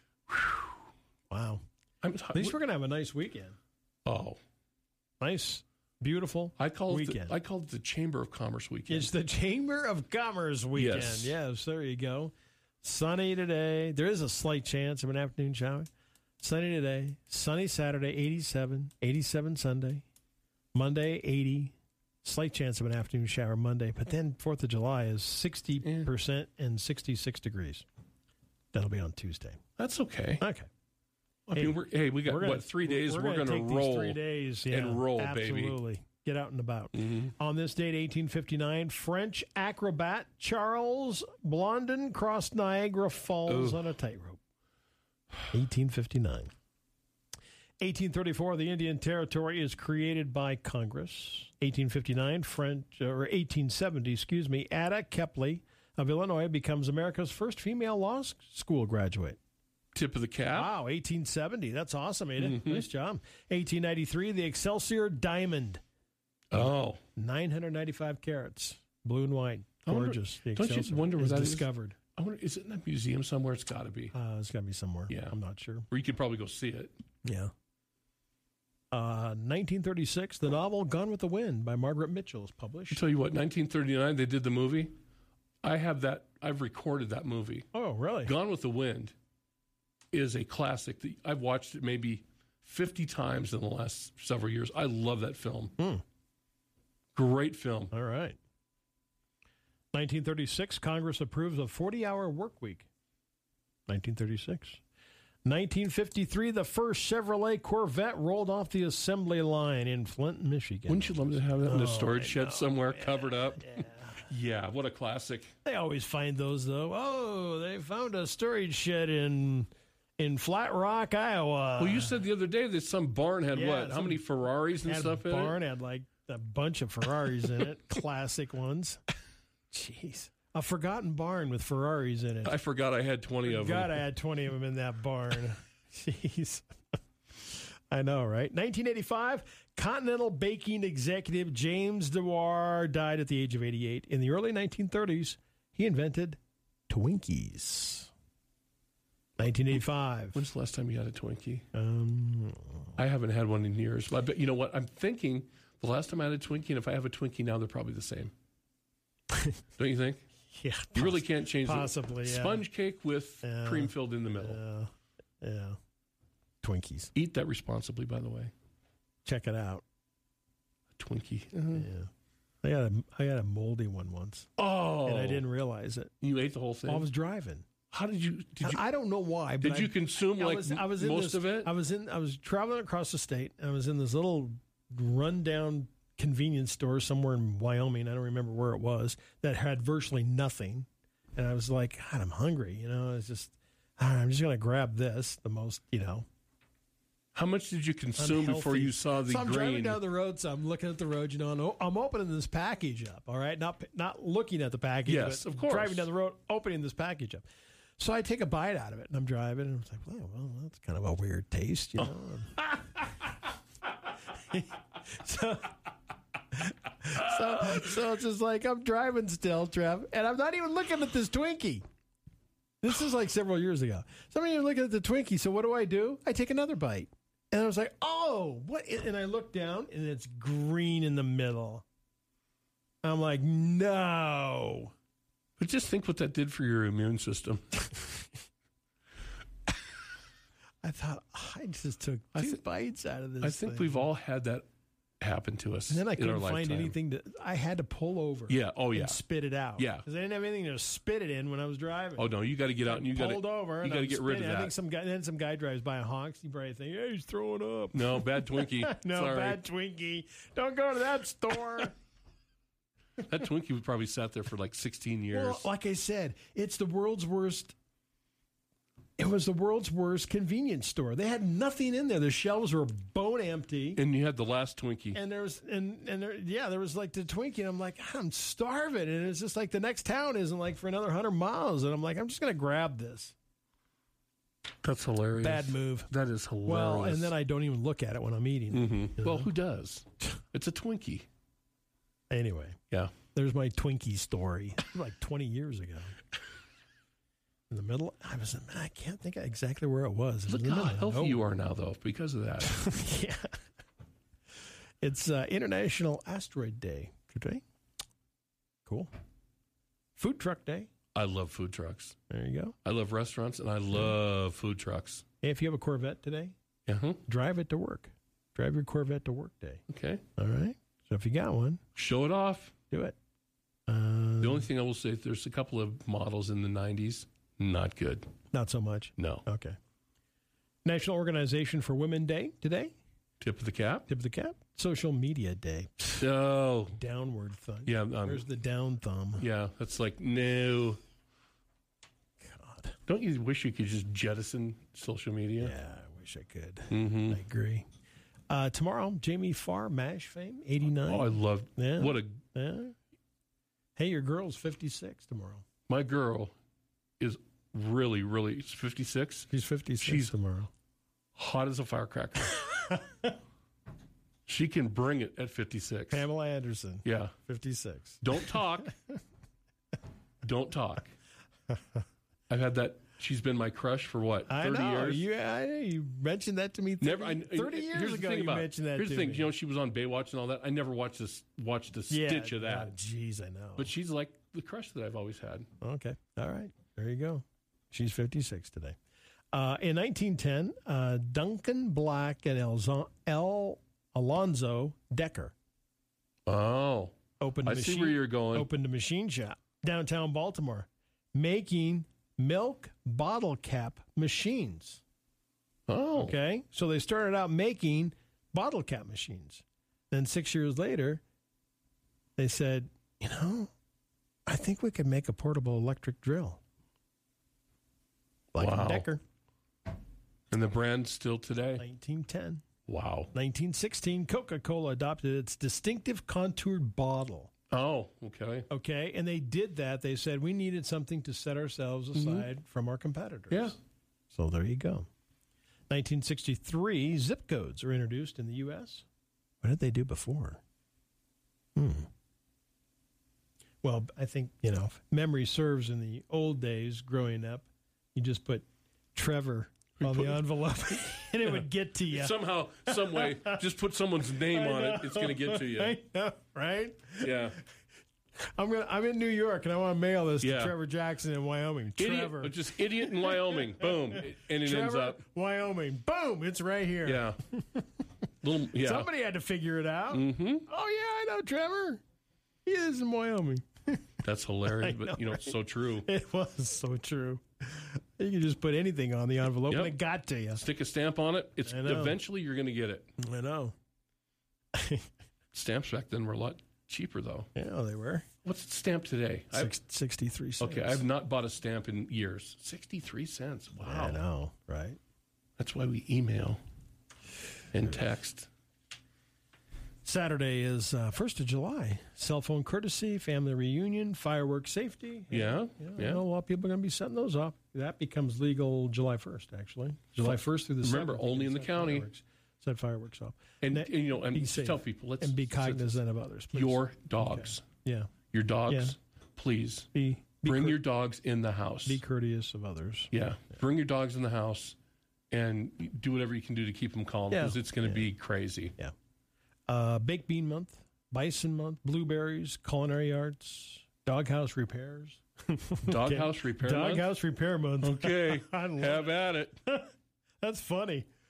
Whew. Wow. I'm At least we're going to have a nice weekend. oh, Nice, beautiful I called it weekend. the, I called it the Chamber of Commerce weekend. It's the Chamber of Commerce weekend. Yes. there you go. Sunny today. There is a slight chance of an afternoon shower. Sunny today. Sunny Saturday, 87. 87 Sunday. Monday, 80. Slight chance of an afternoon shower Monday. But then 4th of July is 60% and 66 degrees. That'll be on Tuesday. That's okay. Okay. I mean, we're, hey, we got what three days. We're, going to take these roll. three days and yeah, roll, baby. Mm-hmm. absolutely. Get out and about. On this date, 1859, French acrobat Charles Blondin crossed Niagara Falls on a tightrope. 1859. 1834, the Indian Territory is created by Congress. 1859, French uh, or 1870, excuse me, Ada Kepley of Illinois becomes America's first female law s- school graduate. Tip of the cap. Wow, 1870. That's awesome, ain't Mm-hmm. it? Nice job. 1893, the Excelsior Diamond, Oh, 995 carats, blue and white, I wonder- gorgeous. The don't you Excelsior wonder where is that is? discovered. I wonder, is it in a museum somewhere? It's got to be. Uh, it's got to be somewhere. Yeah. I'm not sure. Or you could probably go see it. Yeah. Uh, 1936, the novel Gone with the Wind by Margaret Mitchell is I published. tell you what, 1939, they did the movie. I have that. I've recorded that movie. Oh, really? Gone with the Wind is a classic. that I've watched it maybe 50 times in the last several years. I love that film. Hmm. Great film. All right. 1936, Congress approves a 40 hour work week. 1936. 1953, the first Chevrolet Corvette rolled off the assembly line in Flint, Michigan. Wouldn't you love to have that in Oh, a storage I shed know, somewhere covered up? Yeah. what a classic. They always find those, though. Oh, they found a storage shed in in Flat Rock, Iowa. Well, you said the other day that some barn had Uh, Yeah, what? How some- many Ferraris and had stuff a in it? barn had like a bunch of Ferraris in it, classic ones. Jeez. A forgotten barn with Ferraris in it. I forgot I had 20 of God, I them. had 20 of them in that barn. Jeez. I know, right? 1985, Continental Baking executive James DeWar died at the age of 88. In the early 1930s, he invented Twinkies. 1985. When's the last time you had a Twinkie? Um, I haven't had one in years. I bet you know what I'm thinking. The last time I had a Twinkie, and if I have a Twinkie now, they're probably the same. Don't you think? yeah. You really can't change the- Possibly, yeah. Sponge cake with Yeah. cream filled in the middle. Yeah. Yeah. Twinkies. Eat that responsibly, by the way. Check it out. A Twinkie. Yeah. I got a, I got a moldy one once, Oh, and I didn't realize it. You ate the whole thing. I was driving. How did you? Did And you? I don't know why. But Did I- you consume like in most this- of it? I was in. I was traveling across the state. and I was in this little rundown convenience store somewhere in Wyoming. I don't remember where it was that had virtually nothing. And I was like, God, I'm hungry. You know, it's just "Ah, I'm just gonna grab this. The most, you know, How much did you consume before unhealthy. you saw the so I'm driving green? down the road. So I'm looking at the road. You know, and oh, I'm opening this package up. All right, not not looking at the package. Yes, but of course. Driving down the road, opening this package up. So I take a bite out of it, and I'm driving, and I'm like, well, well that's kind of a weird taste, you know. Oh. so, so, so it's just like I'm driving still, Trev, and I'm not even looking at this Twinkie. This is like several years ago. So I'm not even looking at the Twinkie. So what do I do? I take another bite. And I was like, oh, what? i- And I look down and it's green in the middle. I'm like, no. but just think what that did for your immune system. I thought, I just took two I thi- bites out of this. I think thing." we've all had that happen to us. And then I in our couldn't find lifetime. anything to. I had to pull over. Yeah. Oh yeah. And spit it out. Yeah. Because I didn't have anything to spit it in when I was driving. Oh no, you got to get out and you got pulled over. to and you got to I'm get rid of spinning. I think that. some guy. Then some guy drives by and honks. You probably think, "Hey, he's throwing up." No, bad Twinkie. No, Sorry. bad Twinkie. Don't go to that store. That Twinkie would probably sat there for like 16 years. well, like I said, it's the world's worst. It was the world's worst convenience store. They had nothing in there. The shelves were bone empty. and you had the last Twinkie. and there was and and there yeah there was like the Twinkie and I'm like I'm starving and it's just like the next town isn't like for another hundred miles and I'm like I'm just gonna grab this That's hilarious. bad move That is hilarious. well Mm-hmm. and then I don't even look at it when I'm eating Well, who does? It's a Twinkie. Anyway, Yeah. there's my Twinkie story. like 20 years ago. In the middle, I was. in- I can't think of exactly where it was. It was Look in the how middle of healthy you nowhere. are now, though, because of that. yeah. It's uh, International Asteroid Day today. Cool. Food Truck Day. I love food trucks. There you go. I love restaurants, and I love food trucks. If you have a Corvette today, Uh-huh. drive it to work. Drive your Corvette to work day. Okay. All right. So if you got one, Show it off. do it. Um, The only thing I will say is there's a couple of models in the 90s. Not good. not so much. No. Okay. National Organization for Women Day today. Tip of the cap. Tip of the cap. Social Media Day. No. Downward thumb. Yeah. Um, There's the down thumb. yeah. That's like, no. God. Don't you wish you could just jettison social media? Yeah, I wish I could. Mm-hmm. I agree. Uh, tomorrow, Jamie Farr, MASH fame, 89. Oh, I love yeah. what a yeah. Hey, your girl's 56 tomorrow. my girl is really really she's 56, She's 56 She's- tomorrow. hot as a firecracker. she can bring it at 56. Pamela Anderson, Yeah. 56. Don't talk. Don't talk. I've had that she's been my crush for what? 30 I know. years. You, I, you mentioned that to me 30, Never, I, 30 years here's the ago. thing You about it. mentioned that Here's to the thing. me. You know, she was on Baywatch and all that. I never watched this, watched a yeah, stitch of that. oh, Jeez, I know. But she's like the crush that I've always had. okay. All right. There you go. She's 56 today. Uh, in 1910, uh, Duncan Black and Elzo- El Alonzo Decker Oh, opened I a machine see where you're going. opened a machine shop downtown Baltimore, making milk bottle cap machines. Oh, Okay, so they started out making bottle cap machines. Then six years later, they said, you know, I think we could make a portable electric drill. Black Wow. and Decker, and the brand still today. 1910. Wow. 1916, Coca Cola adopted its distinctive contoured bottle. Oh, okay. Okay. And they did that. They said we needed something to set ourselves aside from our competitors. Yeah. So there you go. 1963, zip codes are introduced in the U.S. What did they do before? Hmm. Well, I think, you know, if memory serves in the old days growing up, you just put Trevor We on put- the envelope and it would get to you. Somehow, some way, just put someone's name on it. It's going to get to you. I know, right? Yeah. I'm gonna. I'm in New York, and I want to mail this Yeah. to Trevor Jackson in Wyoming. Idiot, Trevor, just idiot in Wyoming. Boom. And it Trevor, ends up. Wyoming. Boom! It's right here. Yeah. Little. Yeah. Mm-hmm. Somebody had to figure it out. Oh yeah, I know Trevor. He is in Wyoming. That's hilarious, but you know, it's so true. It was so true. You could just put anything on the envelope, Yep. and it got to you. Stick a stamp on it. It's I know. eventually you're going to get it. I know. Stamps back then were a lot cheaper though. Yeah, they were What's the stamp today? I- Six, sixty-three cents. okay, I've not bought a stamp in years. Sixty-three cents. I Wow. know, right? That's why we email and text. Saturday is uh, first of July. Cell phone courtesy, family reunion, fireworks safety. Yeah, Yeah, I yeah. know a lot of people are going to be setting those up. That becomes legal July 1st, actually. July 1st through the Remember, 7th, only you in can the set county. Fireworks, set fireworks off. And, That- and, you know, and be just safe tell people let's and be let's- cognizant of others, please. your dogs, yeah. your dogs, please Be, be, bring cour- your dogs in the house. be courteous of others. yeah, bring your dogs in the house, and do whatever you can do to keep them calm Yeah. because it's going to be crazy. Uh, baked bean month, bison month, blueberries, culinary arts, doghouse repairs. Doghouse repair. month? Doghouse repair month. Okay, I love have at it. That's funny.